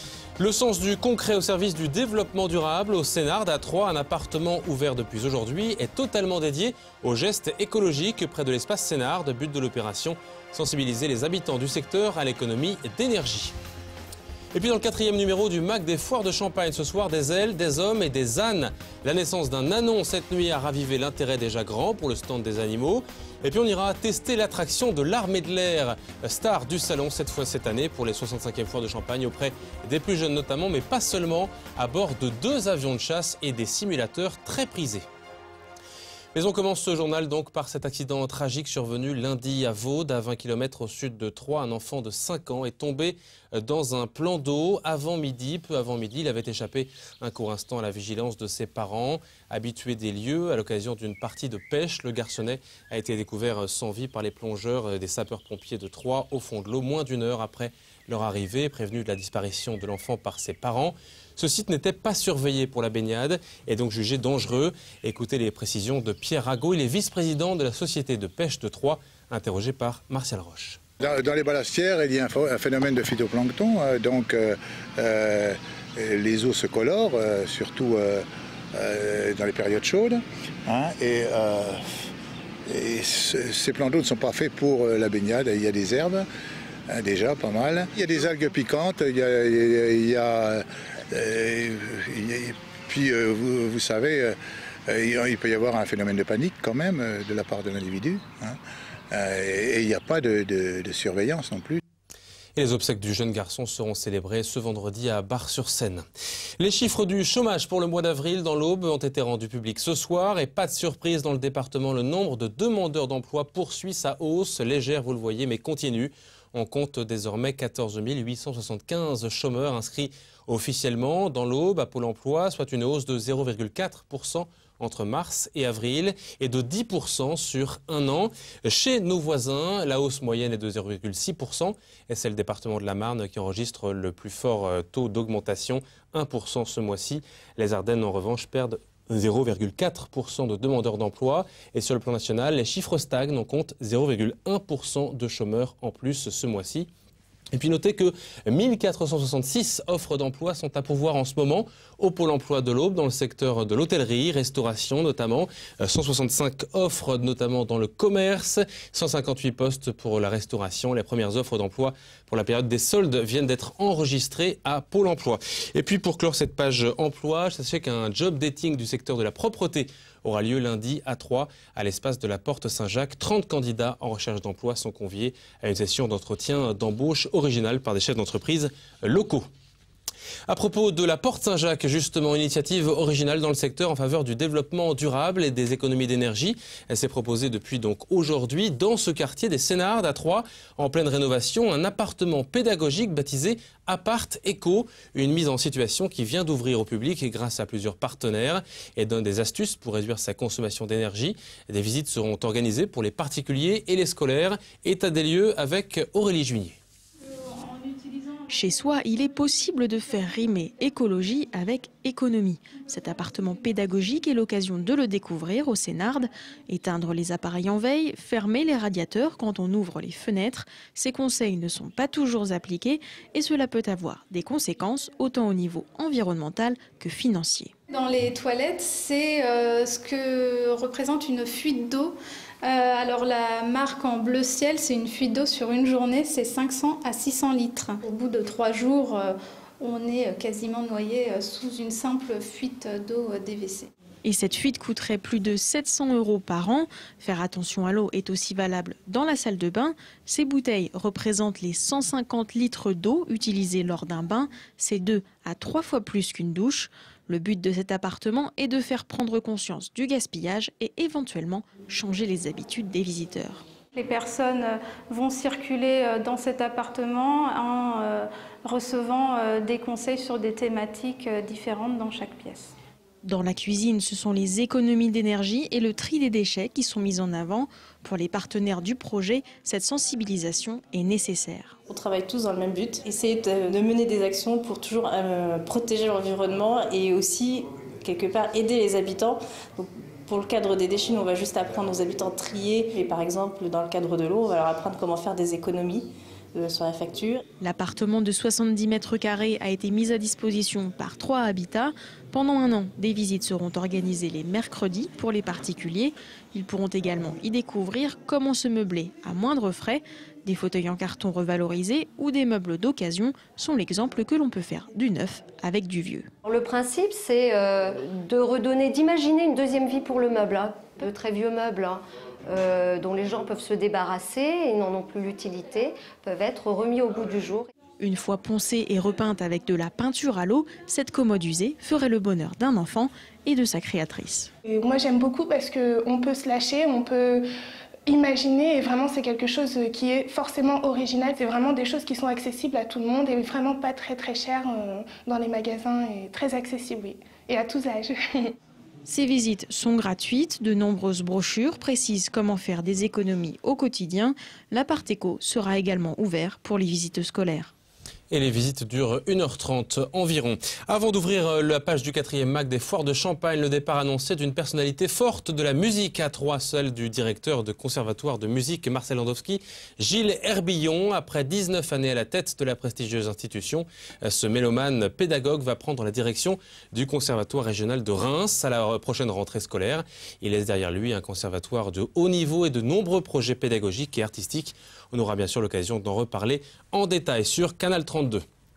Le sens du concret au service du développement durable au Sénard à Troyes, un appartement ouvert depuis aujourd'hui est totalement dédié aux gestes écologiques près de l'espace Sénard. But de l'opération, sensibiliser les habitants du secteur à l'économie d'énergie. Et puis dans le quatrième numéro du MAC des foires de Champagne, ce soir, des ailes, des hommes et des ânes. La naissance d'un anon cette nuit a ravivé l'intérêt déjà grand pour le stand des animaux. Et puis on ira tester l'attraction de l'armée de l'air, star du salon cette fois cette année pour les 65e foires de Champagne auprès des plus jeunes notamment, mais pas seulement, à bord de deux avions de chasse et des simulateurs très prisés. Mais on commence ce journal donc par cet accident tragique survenu lundi à Vaud, à 20 km au sud de Troyes. Un enfant de 5 ans est tombé dans un plan d'eau avant midi. Peu avant midi, il avait échappé un court instant à la vigilance de ses parents. Habitué des lieux, à l'occasion d'une partie de pêche, le garçonnet a été découvert sans vie par les plongeurs des sapeurs-pompiers de Troyes au fond de l'eau, moins d'une heure après leur arrivée, prévenu de la disparition de l'enfant par ses parents. Ce site n'était pas surveillé pour la baignade et donc jugé dangereux. Écoutez les précisions de Pierre Rago, il est vice-président de la Société de pêche de Troyes, interrogé par Martial Roche. Dans, les balastières, il y a un, phénomène de phytoplancton, euh, donc euh, euh, les eaux se colorent, surtout dans les périodes chaudes. Hein, et, ces plans d'eau ne sont pas faits pour la baignade, il y a des herbes. Hein, déjà pas mal. Il y a des algues piquantes, il y a et, puis, euh, vous, savez, euh, il peut y avoir un phénomène de panique quand même euh, de la part de l'individu. Hein. et il n'y a pas de, surveillance non plus. Et les obsèques du jeune garçon seront célébrées ce vendredi à Bar-sur-Seine. Les chiffres du chômage pour le mois d'avril dans l'Aube ont été rendus publics ce soir et pas de surprise dans le département, le nombre de demandeurs d'emploi poursuit sa hausse, légère vous le voyez mais continue. On compte désormais 14 875 chômeurs inscrits officiellement dans l'Aube à Pôle emploi, soit une hausse de 0,4% entre mars et avril et de 10% sur un an. Chez nos voisins, la hausse moyenne est de 0,6% et c'est le département de la Marne qui enregistre le plus fort euh, taux d'augmentation, 1% ce mois-ci. Les Ardennes, en revanche, perdent 0,4% de demandeurs d'emploi. Et sur le plan national, les chiffres stagnent. On compte 0,1% de chômeurs en plus ce mois-ci. Et puis notez que 1466 offres d'emploi sont à pourvoir en ce moment au Pôle emploi de l'Aube dans le secteur de l'hôtellerie, restauration notamment. 165 euh, offres notamment dans le commerce, 158 postes pour la restauration. Les premières offres d'emploi pour la période des soldes viennent d'être enregistrées à Pôle emploi. Et puis pour clore cette page emploi, sachez qu'un job dating du secteur de la propreté aura lieu lundi à 3 à l'espace de la Porte Saint-Jacques. 30 candidats en recherche d'emploi sont conviés à une session d'entretien d'embauche originale par des chefs d'entreprise locaux. À propos de la Porte Saint-Jacques, justement, initiative originale dans le secteur en faveur du développement durable et des économies d'énergie. Elle s'est proposée depuis donc aujourd'hui dans ce quartier des Sénards à Troyes, en pleine rénovation, un appartement pédagogique baptisé Apart Eco, une mise en situation qui vient d'ouvrir au public grâce à plusieurs partenaires et donne des astuces pour réduire sa consommation d'énergie. Des visites seront organisées pour les particuliers et les scolaires. État des lieux avec Aurélie Juigné. Chez soi, il est possible de faire rimer écologie avec économie. Cet appartement pédagogique est l'occasion de le découvrir au Sénard. Éteindre les appareils en veille, fermer les radiateurs quand on ouvre les fenêtres. Ces conseils ne sont pas toujours appliqués et cela peut avoir des conséquences autant au niveau environnemental que financier. Dans les toilettes, c'est euh, ce que représente une fuite d'eau alors la marque en bleu ciel, c'est une fuite d'eau sur une journée, c'est 500 à 600 litres. Au bout de trois jours, euh, on est quasiment noyé euh, sous une simple fuite d'eau DVC. Et cette fuite coûterait plus de 700 euros par an. Faire attention à l'eau est aussi valable dans la salle de bain. Ces bouteilles représentent les 150 litres d'eau utilisés lors d'un bain. C'est deux à trois fois plus qu'une douche. Le but de cet appartement est de faire prendre conscience du gaspillage et éventuellement changer les habitudes des visiteurs. Les personnes euh, vont circuler euh, dans cet appartement en euh, recevant des conseils sur des thématiques différentes dans chaque pièce. Dans la cuisine, ce sont les économies d'énergie et le tri des déchets qui sont mis en avant. Pour les partenaires du projet, cette sensibilisation est nécessaire. On travaille tous dans le même but, essayer de mener des actions pour toujours euh, protéger l'environnement et aussi quelque part aider les habitants. pour le cadre des déchets, on va juste apprendre aux habitants de trier. Et par exemple, dans le cadre de l'eau, on va leur apprendre comment faire des économies euh, sur la facture. L'appartement de 70 mètres carrés a été mis à disposition par trois habitats. Pendant un an, des visites seront organisées les mercredis pour les particuliers. Ils pourront également y découvrir comment se meubler à moindre frais. Des fauteuils en carton revalorisés ou des meubles d'occasion sont l'exemple que l'on peut faire du neuf avec du vieux. Le principe, c'est euh, de redonner, d'imaginer une deuxième vie pour le meuble. Hein. De très vieux meubles hein, euh, dont les gens peuvent se débarrasser et n'en ont plus l'utilité, peuvent être remis au bout du jour. Une fois poncée et repeinte avec de la peinture à l'eau, cette commode usée ferait le bonheur d'un enfant et de sa créatrice. moi j'aime beaucoup parce qu'on peut se lâcher, on peut imaginer et vraiment c'est quelque chose qui est forcément original. C'est vraiment des choses qui sont accessibles à tout le monde et vraiment pas très très chères euh, dans les magasins et très accessibles, oui. Et à tous âges. Ces visites sont gratuites. De nombreuses brochures précisent comment faire des économies au quotidien. L'appart éco sera également ouvert pour les visites scolaires. Et les visites durent 1h30 environ. Avant d'ouvrir euh, la page du quatrième MAC des foires de Champagne, le départ annoncé d'une personnalité forte de la musique à trois, celle du directeur de conservatoire de musique Marcel Landowski, Gilles Herbillon. Après 19 années à la tête de la prestigieuse institution, euh, ce mélomane pédagogue va prendre la direction du conservatoire régional de Reims à la prochaine rentrée scolaire. Il laisse derrière lui un conservatoire de haut niveau et de nombreux projets pédagogiques et artistiques. On aura bien sûr l'occasion d'en reparler en détail sur Canal 30.